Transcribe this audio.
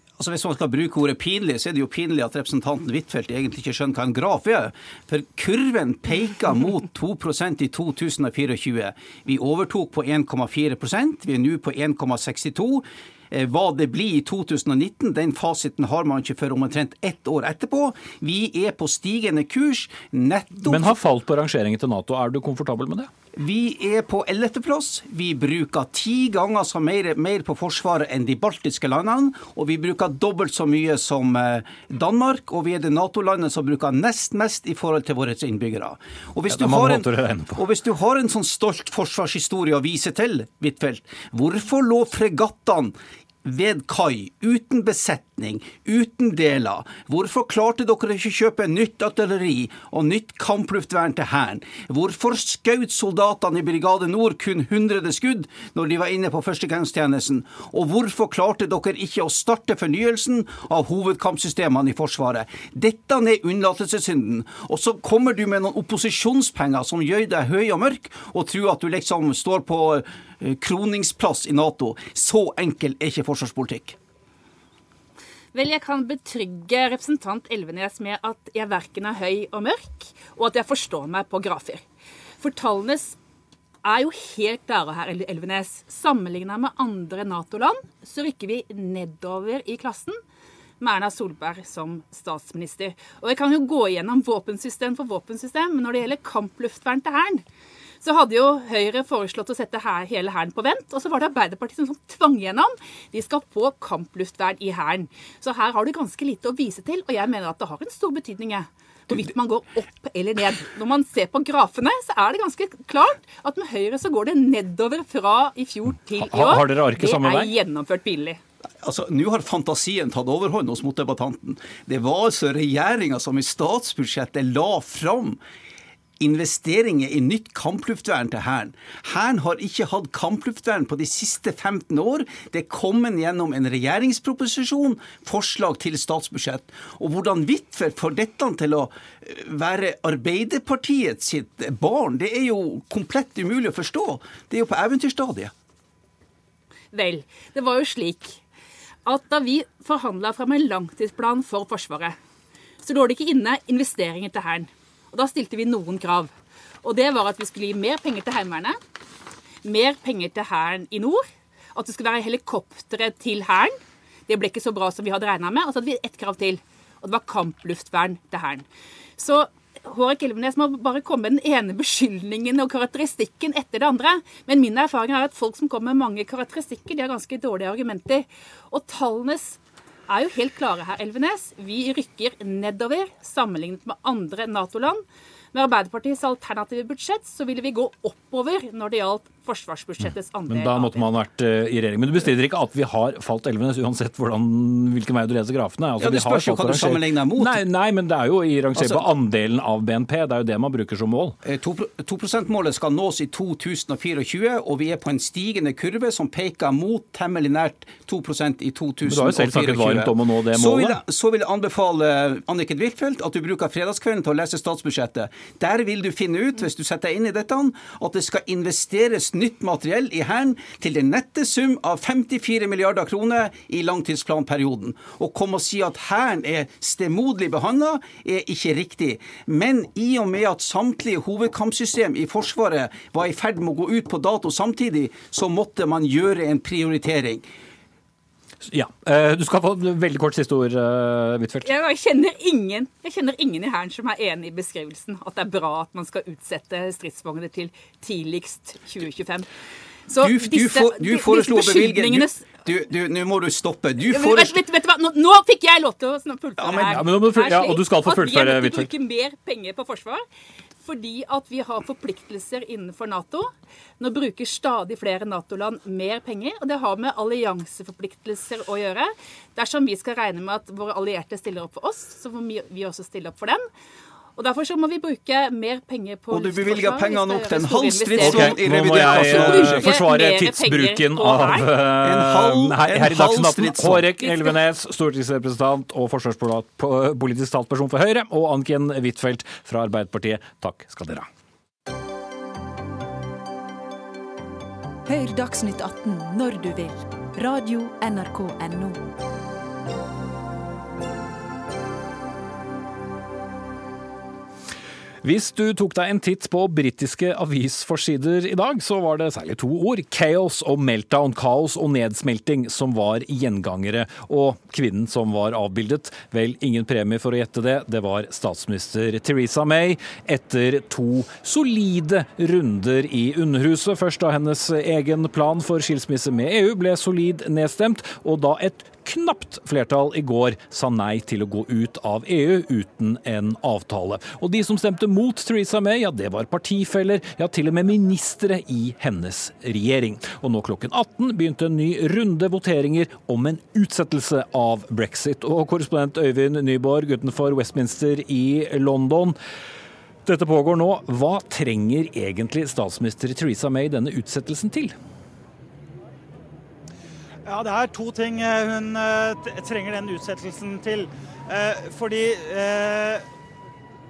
Altså Hvis man skal bruke ordet pinlig, så er det jo pinlig at representanten Huitfeldt egentlig ikke skjønner hva en graf er. For kurven peker mot 2% i 2024. Vi overtok på 1,4% vi er nå på 1,62 Eh, hva det blir i 2019, den fasiten har man ikke før omtrent ett år etterpå. Vi er på stigende kurs. nettopp... Men har falt på rangeringen til Nato. Er du komfortabel med det? Vi er på 11.-plass. Vi bruker ti ganger så mer, mer, på Forsvaret enn de baltiske landene. Og vi bruker dobbelt så mye som eh, Danmark. Og vi er det Nato-landet som bruker nest mest i forhold til våre innbyggere. Og hvis, ja, en, og hvis, du har en sånn stolt forsvarshistorie å vise til, Huitfeldt, hvorfor lå fregattene ved kai, uten besetning, uten deler. Hvorfor klarte dere ikke kjøpe nytt artilleri og nytt kampluftvern til Hæren? Hvorfor skjøt soldatene i Brigade Nord kun 100 skudd når de var inne på førstegangstjenesten? Og hvorfor klarte dere ikke å starte fornyelsen av hovedkampsystemene i Forsvaret? Dette er unnlatelsessynden. Og så kommer du med noen opposisjonspenger som gjør deg høy og mørk, og tror at du liksom står på kroningsplass i Nato. Så enkel er ikke forsvarspolitikk. Vel, jeg kan betrygge representant Elvenes med at jeg verken er høy og mørk, og at jeg forstår meg på grafer. For tallenes er jo helt klare her, Elvenes. Sammenligna med andre Nato-land så rykker vi nedover i klassen med Erna Solberg som statsminister. Og jeg kan jo gå igjennom våpensystem for våpensystem, men når det gjelder kampluftvern til Hæren, så hadde jo Høyre foreslått å sette her, hele Hæren på vent. Og så var det Arbeiderpartiet som, som tvang gjennom. De skal få kampluftvern i Hæren. Så her har du ganske lite å vise til, og jeg mener at det har en stor betydning. Hvorvidt man går opp eller ned. Når man ser på grafene, så er det ganske klart at med Høyre så går det nedover fra i fjor til i år. Har dere arket samme vei? Det er gjennomført pinlig. Altså, Nå har fantasien tatt overhånd hos motdebattanten. Det var altså regjeringa som i statsbudsjettet la fram investeringer i nytt kampluftvern til Hæren. Hæren har ikke hatt kampluftvern på de siste 15 år. Det er kommet gjennom en regjeringsproposisjon, forslag til statsbudsjett. Og hvordan Huitfeldt får dette til å eh, være Arbeiderpartiet sitt barn, det er jo komplett umulig å forstå. Det er jo på eventyrstadiet. Vel, det var jo slik at da vi forhandla fram en langtidsplan for Forsvaret, så lå det ikke inne investeringer til Hæren. Og Da stilte vi noen krav. Og det var at vi skulle gi mer penger til Heimevernet, mer penger til Hæren i nord, at det skulle være helikoptre til Hæren. Det ble ikke så bra som vi hadde regna med. Og så hadde vi ett krav til, og det var kampluftvern til Hæren. Så Hårek Elvenes må bare komme med den ene beskyldningen og karakteristikken etter det andre. Men min erfaring er at folk som kommer med mange karakteristikker, de har ganske dårlige argumenter. Og tallenes er jo helt klare her, Elvenes. Vi rykker nedover sammenlignet med andre Nato-land. Med Arbeiderpartiets alternative budsjett så ville vi gå oppover når det gjaldt forsvarsbudsjettets andel. Men da måtte man vært uh, i regjering. Men du bestrider ikke at vi har falt Elvenes, uansett hvordan, hvilken vei du leser grafene? Altså, ja, Det spørs jo hva du sammenligner mot. Nei, nei, men det er jo i rangert altså, på andelen av BNP. Det er jo det man bruker som mål. 2%-målet eh, skal nås i 2024, og vi er på en stigende kurve som peker mot temmelig nært 2% i 2024. Men du har jo selv snakket varmt om å nå det målet. Så vil jeg, så vil jeg anbefale Anniken Huitfeldt at du bruker fredagskvelden til å lese statsbudsjettet. Der vil du finne ut, hvis du setter deg inn i dette, at det skal investeres nytt materiell i Hæren til den nette sum av 54 milliarder kroner i langtidsplanperioden. Å komme og si at Hæren er stemoderlig behandla, er ikke riktig. Men i og med at samtlige hovedkampsystem i Forsvaret var i ferd med å gå ut på dato samtidig, så måtte man gjøre en prioritering. Ja. Eh, du skal få veldig kort siste ord, eh, Huitfeldt. Jeg kjenner ingen jeg kjenner ingen i Hæren som er enig i beskrivelsen at det er bra at man skal utsette stridsvogner til tidligst 2025. Så du, du, for, du foreslo å bevilge Nå må du stoppe. Du foreslo... vet, vet, vet, nå, nå, fikk jeg lov til å fullføre ja, men, ja, men, ja, og du skal få fullføre, Huitfeldt. At vi er nødt til å bruke mer penger på forsvar fordi at vi har forpliktelser innenfor Nato. Nå bruker stadig flere Nato-land mer penger, og det har med allianseforpliktelser å gjøre. Dersom vi skal regne med at våre allierte stiller opp for oss, så må vi også stille opp for dem. Og Derfor så må vi bruke mer penger på Og du bevilger pengene opp til en halv stridsvogn i revidert nasjonal Nå må jeg forsvare tidsbruken av uh, her, her i Dagsnytt Hårek Elvenes, stortingsrepresentant og forsvarspolitisk talsperson for Høyre, og Anniken Huitfeldt fra Arbeiderpartiet. Takk skal dere ha. Hør Dagsnytt 18 når du vil. Radio NRK Radio.nrk.no. Hvis du tok deg en titt på britiske avisforsider i dag, så var det særlig to ord. Chaos og meltdown. Kaos og nedsmelting som var gjengangere. Og kvinnen som var avbildet, vel, ingen premie for å gjette det. Det var statsminister Theresa May etter to solide runder i Underhuset. Først da hennes egen plan for skilsmisse med EU ble solid nedstemt, og da et knapt flertall i går sa nei til å gå ut av EU uten en avtale. Og de som stemte mot Theresa May, ja det var partifeller, ja til og med ministre i hennes regjering. Og nå klokken 18 begynte en ny runde voteringer om en utsettelse av brexit. Og korrespondent Øyvind Nyborg utenfor Westminster i London. Dette pågår nå. Hva trenger egentlig statsminister Theresa May denne utsettelsen til? Ja, Det er to ting eh, hun eh, trenger den utsettelsen til. Eh, fordi